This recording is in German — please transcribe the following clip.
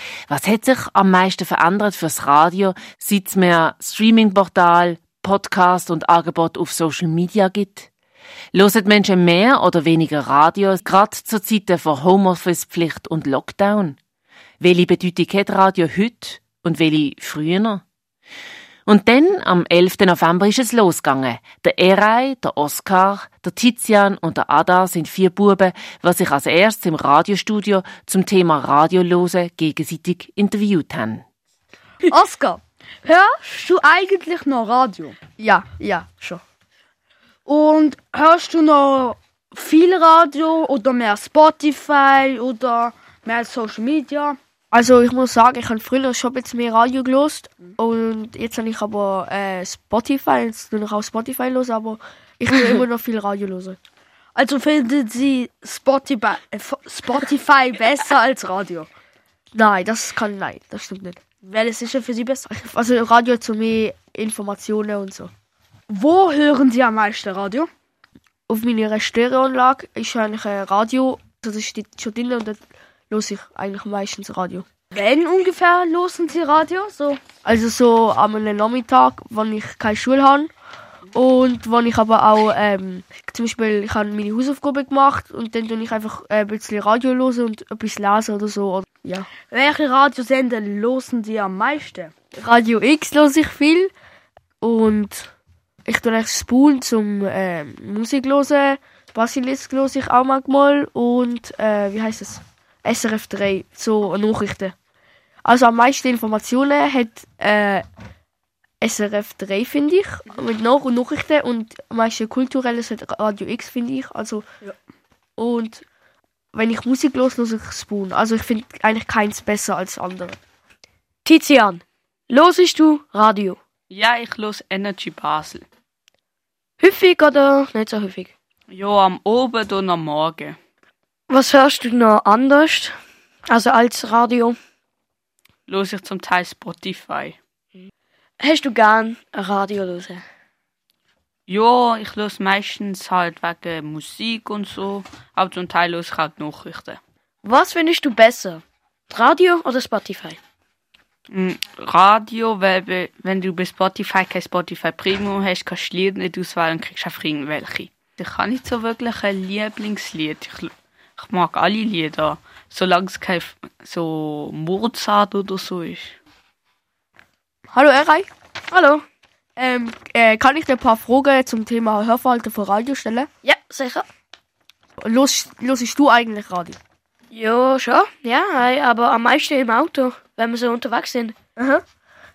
Was hat sich am meisten verändert fürs Radio, seit es mehr Streaming-Portal, Podcast und Angebot auf Social Media gibt? Loset Menschen mehr oder weniger Radio, gerade zu Zeiten von Homeoffice-Pflicht und Lockdown? Welche Bedeutung hat Radio heute und welche früher? Und dann, am 11. November, ist es losgegangen. Der Erei, der Oskar, der Tizian und der Ada sind vier Buben, die sich als erstes im Radiostudio zum Thema Radiolose gegenseitig interviewt haben. Oskar, hörst du eigentlich noch Radio? Ja, ja, schon. Und hörst du noch viel Radio oder mehr Spotify oder mehr Social Media? Also ich muss sagen, ich habe früher schon ein bisschen mehr Radio gelost und jetzt habe ich aber äh, Spotify, jetzt nur noch auf Spotify los, aber ich will immer noch viel Radio hören. Also findet sie Spotify, äh, Spotify besser als Radio? Nein, das kann nein, das stimmt nicht. Welches ist denn für sie besser? Also Radio hat so mehr Informationen und so. Wo hören sie am meisten Radio? Auf meiner Stereoanlage ist eigentlich ein Radio, also das ist schon drin und dort höre ich eigentlich meistens Radio. Wenn ungefähr losen sie Radio? So. Also so am einem Nachmittag, wenn ich keine Schule habe und wenn ich aber auch ähm, zum Beispiel ich habe meine Hausaufgaben gemacht und dann tue ich einfach äh, ein bisschen Radio hören und etwas lesen oder so. Oder, ja. Welche Radiosender losen sie am meisten? Radio X höre ich viel und ich tue eigentlich Spoon zum äh, Musik hören. Basilisk höre ich auch manchmal und äh, wie heißt es? SRF 3, so Nachrichten. Also am meisten Informationen hat äh, SRF 3, finde ich, mit Nach- und Nachrichten und am meisten Kulturelles hat Radio X, finde ich. Also, Ja. Und wenn ich Musik los, höre ich Spoon. Also ich finde eigentlich keins besser als andere. Tizian, losest du Radio? Ja, ich los Energy Basel. Häufig oder nicht so häufig? Ja, am Abend und am Morgen. Was hörst du noch anders? Also als Radio? Los ich zum Teil Spotify. Hast du gern Radio hören? Ja, ich los meistens halt wegen Musik und so, aber zum Teil los ich halt Nachrichten. Was findest du besser? Radio oder Spotify? Mm, Radio, weil we- wenn du bei Spotify kein Spotify Premium hast, kannst du die Lieder nicht auswählen und kriegst einfach irgendwelche. Ich habe nicht so wirklich ein Lieblingslied. Ich, l- ich mag alle Lieder, solange es kein F- so Mozart oder so ist. Hallo Erei, Hallo? ähm, äh, kann ich dir ein paar Fragen zum Thema Hörverhalten von Radio stellen? Ja, sicher. Los, losest du eigentlich Radio? Ja, schon. Ja, ei, aber am meisten im Auto, wenn wir so unterwegs sind.